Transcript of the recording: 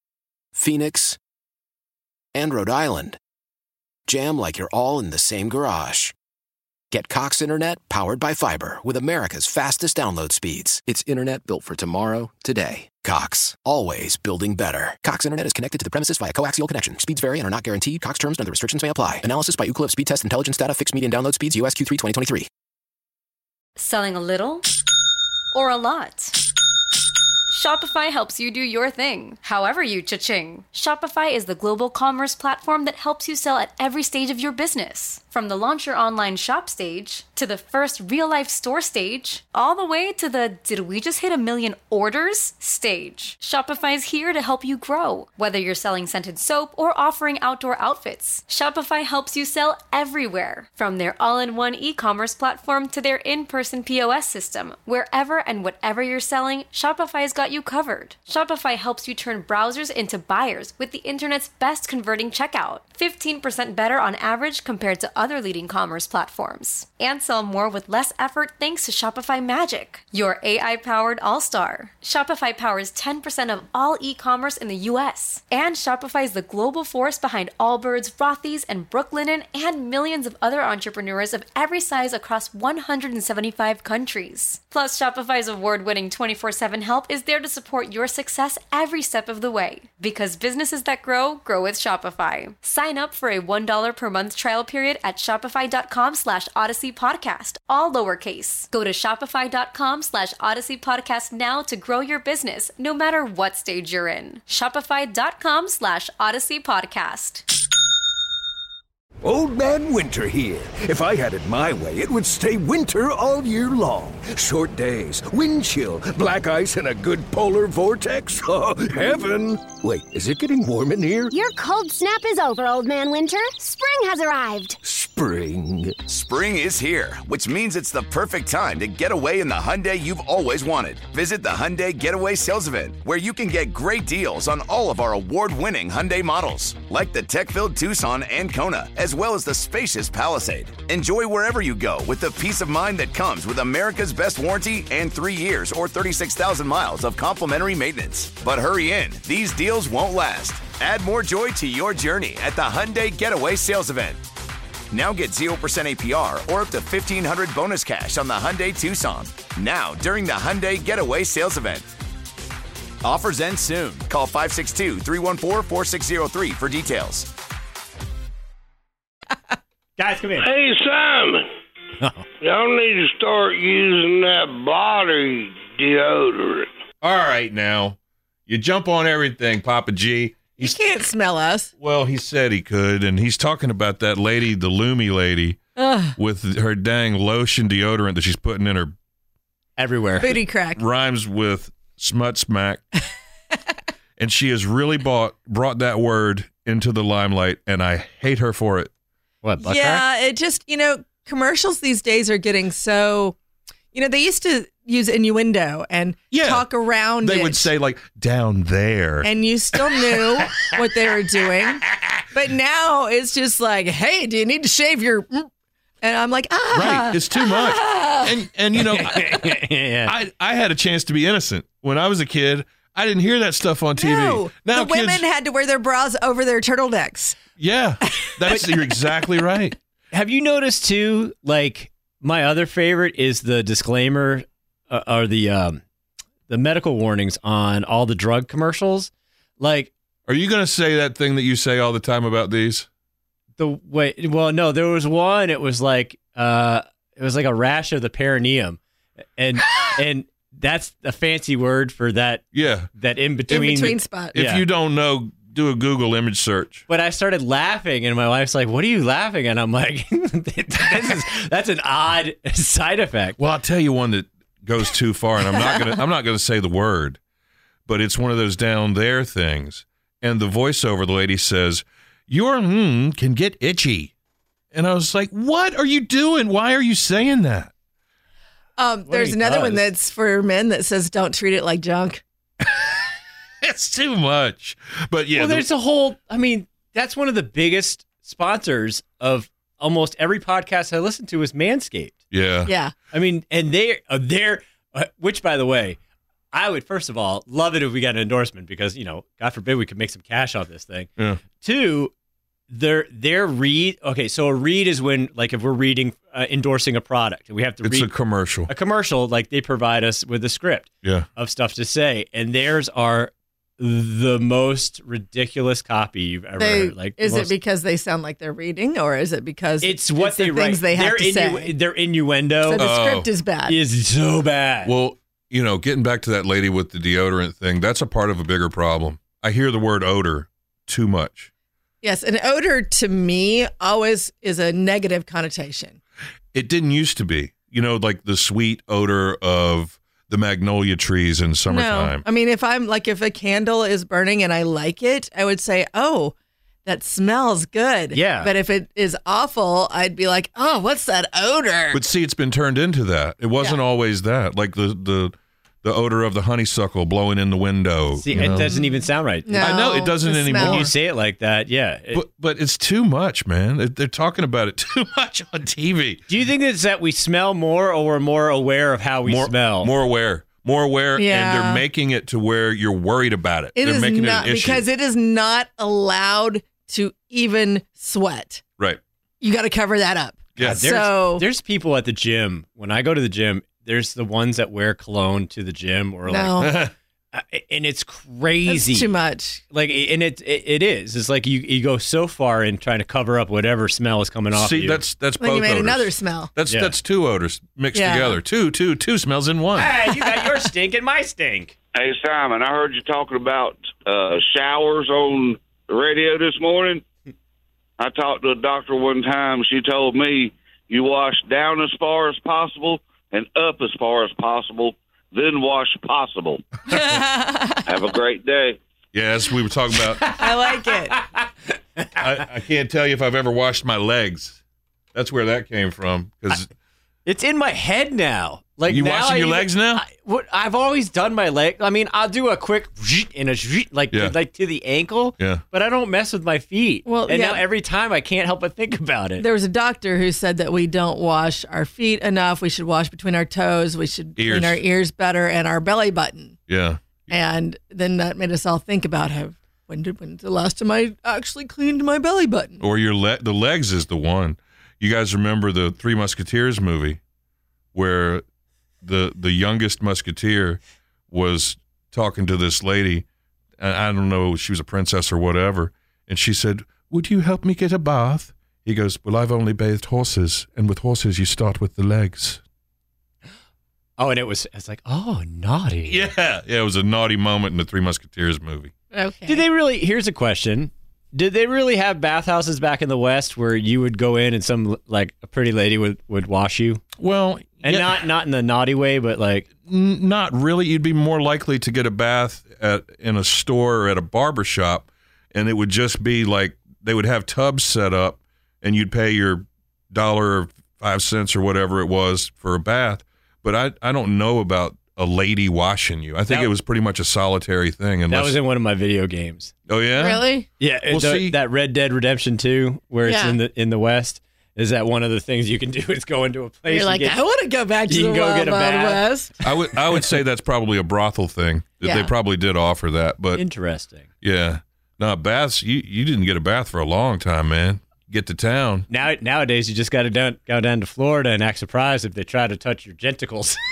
Phoenix, and Rhode Island jam like you're all in the same garage. Get Cox Internet powered by fiber with America's fastest download speeds. It's internet built for tomorrow, today. Cox, always building better. Cox Internet is connected to the premises via coaxial connection. Speeds vary and are not guaranteed. Cox terms and other restrictions may apply. Analysis by Ookla of speed test intelligence data. Fixed median download speeds. USQ3 2023. Selling a little or a lot? Shopify helps you do your thing, however you cha-ching. Shopify is the global commerce platform that helps you sell at every stage of your business. From the launch your online shop stage to the first real life store stage, all the way to the did we just hit a million orders stage. Shopify is here to help you grow. Whether you're selling scented soap or offering outdoor outfits, Shopify helps you sell everywhere. From their all in one e commerce platform to their in person POS system, wherever and whatever you're selling, Shopify has got you covered. Shopify helps you turn browsers into buyers with the internet's best converting checkout. 15% better on average compared to other leading commerce platforms. And sell more with less effort thanks to Shopify Magic, your AI powered all star. Shopify powers 10% of all e commerce in the US. And Shopify is the global force behind Allbirds, Rothy's, and Brooklinen, and millions of other entrepreneurs of every size across 175 countries. Plus, Shopify's award winning 24 7 help is there to support your success every step of the way. Because businesses that grow, grow with Shopify. Sign up for a $1 per month trial period at shopify.com slash odyssey podcast, all lowercase. Go to shopify.com slash odyssey podcast now to grow your business, no matter what stage you're in. Shopify.com slash odyssey podcast. Old Man Winter here. If I had it my way, it would stay winter all year long. Short days, wind chill, black ice, and a good polar vortex. Oh, heaven! Wait, is it getting warm in here? Your cold snap is over, Old Man Winter. Spring has arrived. Spring. Spring is here, which means it's the perfect time to get away in the Hyundai you've always wanted. Visit the Hyundai Getaway Sales Event, where you can get great deals on all of our award-winning Hyundai models, like the tech-filled Tucson and Kona, as well as the spacious Palisade. Enjoy wherever you go with the peace of mind that comes with America's best warranty and three years or 36,000 miles of complimentary maintenance. But hurry in, these deals won't last. Add more joy to your journey at the Hyundai Getaway Sales Event. Now get 0% APR or up to 1500 bonus cash on the Hyundai Tucson. Now, during the Hyundai Getaway Sales Event. Offers end soon. Call 562 314 4603 for details. Guys, come in. Hey, Simon. Y'all need to start using that body deodorant. All right, now you jump on everything, Papa G. You can't smell us. Well, he said he could, and he's talking about that lady, the Loomy lady, Ugh, with her dang lotion deodorant that she's putting in her Everywhere. booty crack. rhymes with smut smack. and she has really bought brought that word into the limelight, and I hate her for it. What, butt crack? Yeah, it just you know commercials these days are getting so, you know they used to use innuendo and Yeah. talk around. They it. would say like down there. and you still knew what they were doing, but now it's just like, hey, do you need to shave your? mm?" And I'm like, ah, right, it's too much. And and you know, yeah. I I had a chance to be innocent when I was a kid. I didn't hear that stuff on TV. No, now the women kids, had to wear their bras over their turtlenecks. yeah, that's you're exactly right. Have you noticed too? Like my other favorite is the disclaimer uh, or the um, the medical warnings on all the drug commercials. Like Are you going to say that thing that you say all the time about these? the way, well, no, there was one. It was like uh, it was like a rash of the perineum, and and that's a fancy word for that Yeah. that in In between. between spot. If Yeah. you don't know, do a Google image search. but I started laughing, and my wife's like, "What are you laughing?" And I'm like, "This is that's an odd side effect." Well, I'll tell you one that goes too far, and I'm not gonna I'm not gonna say the word, but it's one of those down there things. And the voiceover the lady says, "Your hmm can get itchy," and I was like, "What are you doing? Why are you saying that?" Um, What there's he another one does. that's for men that says, don't treat it like junk. It's too much. But yeah, well, the- there's a whole. I mean, that's one of the biggest sponsors of almost every podcast I listen to is Manscaped. yeah, Yeah. I mean, and they are they're uh, which, by the way, I would first of all love it if we got an endorsement because you know, God forbid, we could make some cash off this thing. Yeah. Two, their their read. Okay, so a read is when like if we're reading uh, endorsing a product, and we have to it's read a commercial. a commercial. Like they provide us with a script Yeah, of stuff to say, and theirs are the most ridiculous copy you've ever They, heard. Like, the is most- it because they sound like they're reading or is it because it's what they the write? things they have their to innu- say? Their innuendo So the Oh. script is bad. is so bad. Well, you know, getting back to that lady with the deodorant thing, that's a part of a bigger problem. I hear the word odor too much. Yes, an odor to me always is a negative connotation. It didn't used to be, you know, like the sweet odor of the magnolia trees in summertime. No, I mean if I'm like if a candle is burning and I like it, I would say, "Oh, that smells good." Yeah. But if it is awful, I'd be like, "Oh, what's that odor?" But see, it's been turned into that. It wasn't always that. Like the the the odor of the honeysuckle blowing in the window. See, it doesn't even sound right. I know No, it doesn't the anymore. smell. When you say it like that, yeah. but but it's too much, man. They're, they're talking about it too much on TV. Do you think it's that we smell more or we're more aware of how we more, smell? More aware. More aware, and Yeah. they're making it to where you're worried about it. It they're is making not it an issue. because it is not allowed to even sweat. right. You got to cover that up. Yeah, there's, So there's people at the gym. When I go to the gym, there's the ones that wear cologne to the gym or No. like, and it's crazy. That's too much. Like, and it, it it is. It's like you you go so far in trying to cover up whatever smell is coming off. See, you. that's that's Then both you made odors. another smell. That's Yeah. that's two odors mixed Yeah. together. Two two two smells in one. Hey, you got your stink and my stink. Hey, Simon, I heard you talking about uh, showers on the radio this morning. I talked to a doctor one time. She told me you wash down as far as possible and up as far as possible, then wash possible. Have a great day. Yes, we were talking about. I like it. I, I can't tell you if I've ever washed my legs. That's where that came from. Because It's in my head now. Like You now washing I your even- legs now? I, what I've always done my leg. I mean, I'll do a quick zhit and a zhit, like Yeah. like to the ankle. Yeah. But I don't mess with my feet. Well, and yeah. now every time I can't help but think about it. There was a doctor who said that we don't wash our feet enough. We should wash between our toes. We should Ears. clean our ears better and our belly button. yeah, And then that made us all think about how when did when's the last time I actually cleaned my belly button? or your le- the legs is the one. You guys remember the Three Musketeers movie, where the the youngest musketeer was talking to this lady. And I don't know, she was a princess or whatever, and she said, "Would you help me get a bath?" He goes, "Well, I've only bathed horses, and with horses you start with the legs." oh, and it was. It's like oh, naughty. Yeah, yeah, it was a naughty moment in the Three Musketeers movie. Okay. Did they really? Here's a question. Did they really have bathhouses back in the West where you would go in and some like a pretty lady would, would wash you? Well, and yeah. not not in the naughty way, but like N- not really. You'd be more likely to get a bath at in a store or at a barber shop, and it would just be like they would have tubs set up, and you'd pay your dollar or five cents or whatever it was for a bath. But I I don't know about a lady washing you. I think That- it was pretty much a solitary thing. Unless that was in one of my video games. oh yeah, Really? Yeah, Well, the- see- that Red Dead Redemption 2 where it's Yeah. in the in the West is that one of the things you can do is go into a You're place and like, get- I want to go back to you the can go Wild get a Wild bath. West. I would I would say that's probably a brothel thing. That They Yeah. probably did offer that, but Interesting. yeah, no baths. You you didn't get a bath for a long time, man. Get to town. Now nowadays you just got to down, go down to Florida and act surprised if they try to touch your genticles.